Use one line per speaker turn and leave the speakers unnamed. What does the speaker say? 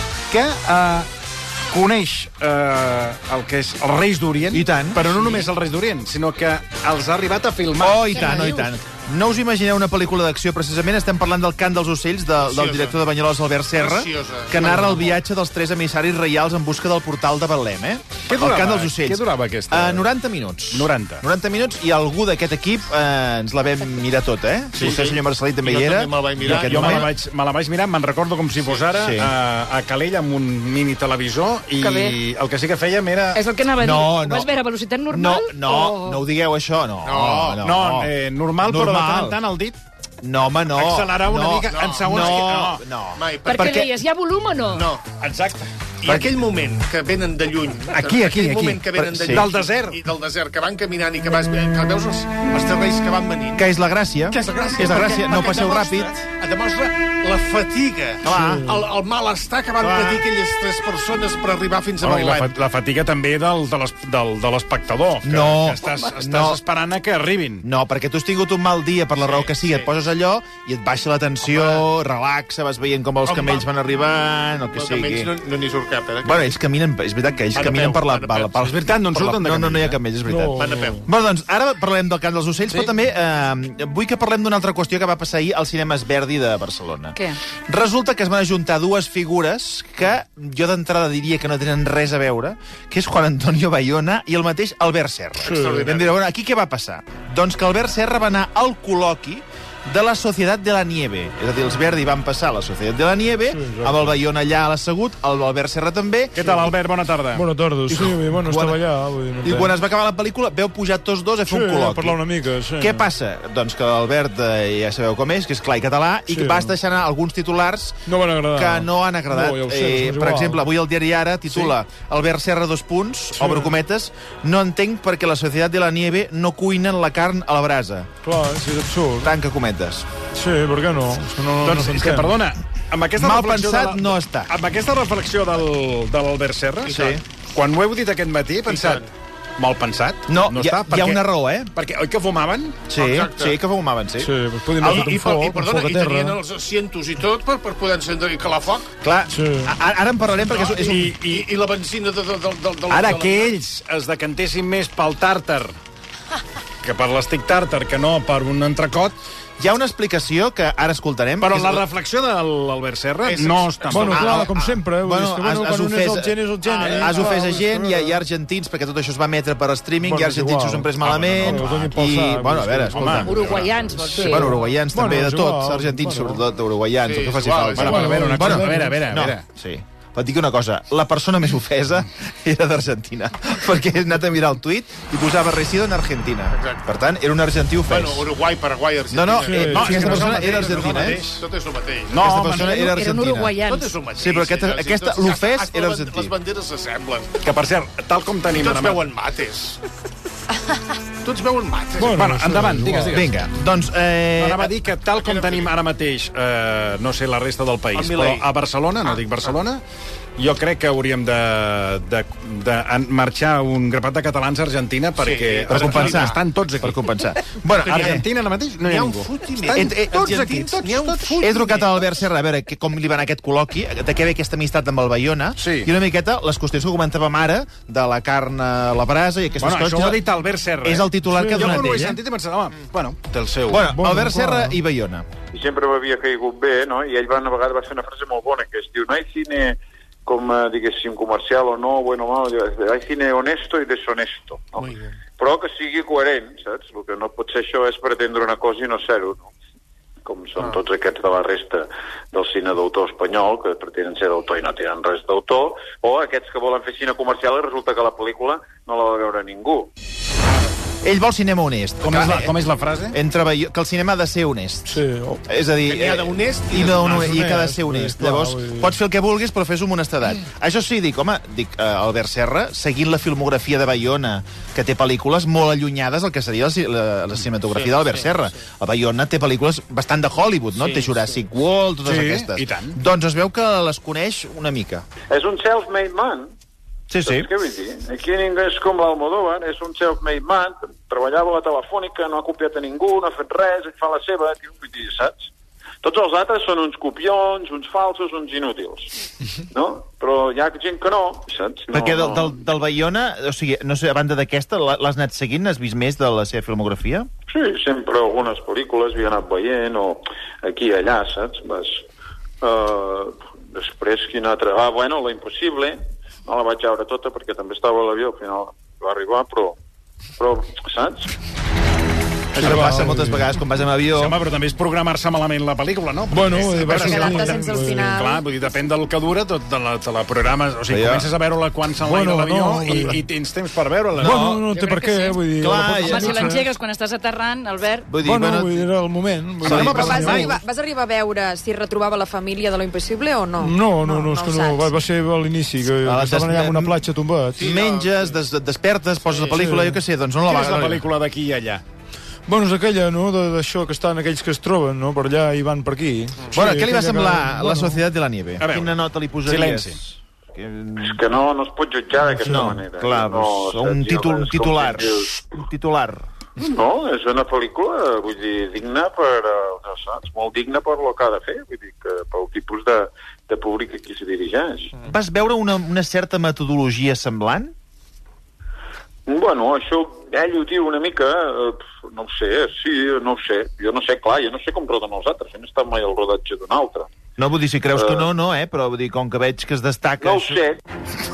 que eh, coneix eh, el que és els Reis d'Orient,
I tant.
però no només els Reis d'Orient, sinó que els ha arribat a filmar.
Oh, i
Què
tant,
me
oh, i
dius?
tant. No us imagineu una pel·lícula d'acció, precisament estem parlant del Cant dels ocells de, del
Preciosa.
director de Banyoles, Albert Serra,
Preciosa.
que narra el viatge dels tres emissaris reials en busca del portal de Betlem, eh?
Què durava?
el Cant dels ocells.
Què durava aquesta?
Uh, 90 minuts.
90.
90 minuts i algú d'aquest equip eh, ens la vam mirar tota, eh?
Sí,
Vostè,
sí.
senyor Marcelí, també
Jo
hi era.
també me'l vaig mirar.
I aquest
Jo
Jo me
home-
la vaig, me la vaig mirar, me'n recordo com si fos ara,
Sí.
sí. a, a Calella, amb un mini televisor, i
Que bé.
el que sí que fèiem era...
És el que anava a dir.
No,
Ho
no.
vas veure a velocitat normal? Oh.
No, no,
o...
no ho digueu, això, no.
No,
No, no eh, normal, normal, però de tant en tant el dit
No, home, no.
accelerar una
no,
mica en
no,
segons...
No,
que...
no.
Mai, per, per,
Perquè, perquè deies, hi ha volum o no?
no.
Exacte.
I aquell moment que venen de lluny...
Aquí, aquí,
aquell
aquí.
moment que venen de
Sí.
lluny...
Del desert.
I del desert, que van caminant i que, vas, que veus els, els terrenys que van venint.
Que és la gràcia.
Que és la gràcia.
Que és la gràcia.
perquè-
No
perquè
passeu
demostra-
ràpid.
Et demostra la fatiga,
Clar.
el, el malestar que van
Clar.
patir aquelles tres persones per arribar fins a
Bueno, i la,
Belém.
fa- la fatiga també del, de l'es- del- de l'espectador, que,
No.
que estàs,
Home,
estàs
no.
esperant a que arribin.
No, perquè tu has tingut un mal dia per la raó que sigui, et poses allò i et baixa la tensió, relaxa, vas veient com els
Home.
camells van arribant, el que
No, que
sigui.
menys no, no n'hi surt cap, eh?
Bueno, ells caminen, és veritat que ells
Van a
caminen
peu,
per la...
van a
per la-
peu,
per-
sí.
És veritat, no en
per la-
surten de
No, no, no hi ha
camells, eh?
camells, és veritat.
Van a peu.
Bueno, doncs, ara parlem del cant dels ocells, sí. però també eh, vull que parlem d'una altra qüestió que va passar ahir al cinema Esverdi de Barcelona.
Què?
Resulta que es van ajuntar dues figures que jo d'entrada diria que no tenen res a veure, que és Juan Antonio Bayona i el mateix Albert Serra. Sí. Vam dir, bueno, aquí què va passar? Doncs que Albert Serra va anar al col·loqui de la Societat de la Nieve. És a dir, els Verdi van passar a la Societat de la Nieve, sí, amb el Bayona allà a l'assegut, el Albert Serra també,
Què tal, Albert? Bona tarda.
Bona tarda, sí, bé, bueno, estava allà. Vull dir, no
i
té-
quan es va acabar la pel·lícula veu pujar tots dos a fer un
Sí, a
col·loqui.
parlar una mica, sí.
Què passa? Doncs que l'Albert, eh, ja sabeu com és, que és clar i català, i
Sí.
que vas deixant alguns titulars
No van agradar.
que no han agradat. Eh,
No, ja ho sé, és
per
igual.
exemple, avui el diari Ara titula sí. Albert Serra, dos punts, sí. obre cometes, no entenc perquè la Societat de la Nieve no cuinen la carn a la brasa.
Clar, sí, és absurd.
Tanca cometes.
Sí, per què no? És que no, no,
Doncs,
no
és que,
s'entén.
perdona, amb aquesta
Mal
reflexió de
pensat no està.
Amb aquesta reflexió del, de l'Albert Serra,
Sí.
quan ho heu dit aquest matí, he pensat... Mal pensat?
No, hi ha- hi ha una raó, eh?
Perquè, oi que fumaven?
Sí,
Exacte.
sí, que fumaven, sí.
Sí,
sí.
pues podien
I,
haver fet
i,
un foc,
i, perdona,
un foc
i
a terra.
tenien els asientos i tot per, per poder encendre i calar foc.
Clar,
Sí. Ah,
a- ara en parlarem perquè és, és un...
I, i, I la benzina de, de, de, de, de
Ara
de la-
que ells Doncs es decantessin més pel tàrtar que per l'estic tàrtar, que no per un entrecot,
Hi ha una explicació que ara escoltarem.
però
que és
la reflexió de l'Albert Serra
És-
no està
Bueno,
Ah,
mal.
clar, com sempre, eh, vull dir, és que, bueno,
has- has
quan un és
ofès- Ah,
el geni, és el geni, eh?
Has
Clar,
ofès a
vull dir,
gent, hi ha,
bueno.
hi ha argentins, perquè tot això es va emetre per streaming,
Bueno,
hi ha
és
argentins
igual.
que s'ho han pres
Ah, bueno,
malament,
no, no, donin pel
i,
sac,
bueno, a veure,
ah, home.
escolta...
Uruguaians, vols dir?
Bueno, uruguaians
Bueno,
també,
és
de tots,
igual,
argentins,
bueno.
sobretot, uruguaians,
Sí,
el que
és
faci
igual,
falta.
és igual.
Bueno,
una cosa, a veure, a veure, a
no,
veure.
sí. Però et dic una cosa, la persona més ofesa era d'Argentina, perquè he anat a mirar el tuit i posava resido en Argentina.
Exacte.
Per tant, era un argentí ofès.
Bueno, Uruguai, Paraguai, Argentina...
No, no, eh,
Sí,
no, aquesta
sí, no és el
persona
mateix,
era
no és el
argentina, eh?
mateix, Tot és el mateix.
No,
Aquesta
home,
persona
Eren
era
eren
argentina.
Tot
uruguaians.
és el mateix.
Sí, però
eh?
aquest-
allò, si
aquesta-
tots-
l'ofès
ah,
era
les-
argentí.
Les banderes s'assemblen.
Que, per cert, tal com tenim...
Tots
demà-
veuen mates. Tots veuen mates.
Bueno,
Bueno,
no sé,
endavant,
igual.
digues, digues.
Vinga, doncs... Eh,
Anava a dir que tal com tenim ara mateix, eh, no sé la resta del país,
El
però
Milei.
a Barcelona, no dic Barcelona, jo crec que hauríem de, de, de en- marxar un grapat de catalans a Argentina perquè
per
compensar.
estan tots aquí.
Per compensar. Bueno,
A Argentina ara mateix no hi
N'hi
ha
ha un
ningú.
fotimer.
Estan
Entre- entre
tots aquí,
argentins.
tots,
N'hi ha un
tots.
fotimer.
He trucat a l'Albert Serra a veure que, com li va anar aquest col·loqui, de què ve aquesta amistat amb el Bayona,
Sí.
i una miqueta les qüestions que comentàvem ara, de la carn a la brasa i aquestes
Bueno,
coses.
això ho ha dit Albert Serra.
És el titular que ha
jo
donat
quan ho he
ell, eh?
sentit he pensat, home, bueno, té el seu.
Bueno,
Bueno,
Albert
clar.
Serra i Bayona.
i sempre m'havia caigut bé, no? I ell va, una vegada va fer una frase molt bona, que es diu, no hay cine com, eh, diguéssim, comercial o no, bueno o mal, hay cine honesto i deshonesto, no?
Muy bien.
Però que sigui coherent, saps? El que no pot ser això és pretendre una cosa i no ser-ho, no? com són
Ah.
tots aquests de la resta del cine d'autor espanyol, que pretenen ser d'autor i no tenen res d'autor, o aquests que volen fer cine comercial i resulta que la pel·lícula no la va veure ningú.
Ell vol cinema honest. eh?
com, és la, com és la frase?
Entre Bayona, que el cinema ha de ser honest.
Sí, o-
És a dir...
Que n'hi ha
eh,
d'honest i
i,
de
no,
no
no, i
honest,
que ha de ser
vull dir,
honest.
clar,
Llavors,
vull dir-
pots fer el que vulguis, però fes-ho amb honestedat. Això sí, dic, home, dic, eh, Albert Serra, seguint la filmografia de Bayona, que té pel·lícules molt allunyades del que seria la, ci- la, la cinematografia sí, d'Albert Serra. El Bayona té pel·lícules bastant de Hollywood, no? Sí, té Jurassic sí. World, totes
Sí,
aquestes.
i tant.
Doncs es veu que les coneix una mica.
És un self-made man,
Sí, sí.
Saps què vull dir? Aquí ningú és com l'Almodóvar, és un self-made man, treballava a la telefònica, no ha copiat a ningú, no ha fet res, ell fa la seva, tio, vull dir, saps? Tots els altres són uns copions, uns falsos, uns inútils, no? Però hi ha gent que no, saps? No,
Perquè del,
no.
del, del Bayona, o sigui, no sé, a banda d'aquesta, l'ha- l'has anat seguint? Has vist més de la seva filmografia?
Sí, sempre algunes pel·lícules havia anat veient, o aquí i allà, saps? Vas, uh, després, quina altra... Ah, bueno, La Impossible, no la vaig veure tota perquè també estava a l'avió, al final va arribar, però, però saps?
Això passa moltes vegades quan vas amb avió.
Sí, home, però també és programar-se malament la pel·lícula, no?
Bueno, eh, va
Perquè
ser
quedar-te
un-
sense el
vull dir,
final. Clar, vull dir, depèn del que dura, tot de la, te la programes... O sigui,
Ja.
comences a veure-la quan s'enlaira
Bueno,
l'avió
no,
i,
vull
i
dir-
tens temps per veure-la.
Bueno, no, no
Jo
té per
crec
què,
que sí.
eh, vull dir...
Clar,
la pots
ja.
Home,
veure,
si
no sé.
l'engegues quan estàs aterrant, Albert...
Vull dir,
Bueno,
bueno,
vull dir, era el moment. Vull
Sí,
dir,
però
no
Però vas,
passa
arribar, vas arribar a veure si retrobava la família de lo impossible o no?
res. No, no, no, és
ho
que no,
saps.
va, va ser a l'inici, que
A la tasca-
estaven allà en una platja tombat.
Sí, Menges, des, et despertes, poses la pel·lícula,
sí.
jo què sé, doncs no la
Quina
va...
és la pel·lícula d'aquí i allà?
Bueno, és aquella, no?, de- d'això que estan aquells que es troben, no?, per allà i van per aquí.
Bueno,
Sí,
què li va
aquella
semblar
que-
La
bueno.
Societat de la Nieve?
A veure.
Quina nota li posaries?
Silenci.
Que...
És que no, no es pot jutjar d'aquesta
No,
manera.
clar, no,
saps?
un
Jo,
títol, un
és com
titular.
si dius,
Un titular.
No, és una pel·lícula, vull dir, digna per, eh, no saps, molt digna per lo que ha de fer, vull dir, que pel tipus de, de públic a qui se dirigeix.
Vas veure una, una certa metodologia semblant? Mm.
Bueno, això ell ho diu una mica, eh, pf, no ho sé, sí, no ho sé, jo no sé, clar, jo no sé com roden els altres, jo no he estat mai al rodatge d'un altre.
No, vull dir, si creus que no, no, eh? Però vull dir, com que veig que es destaca...
No ho
això-
sé,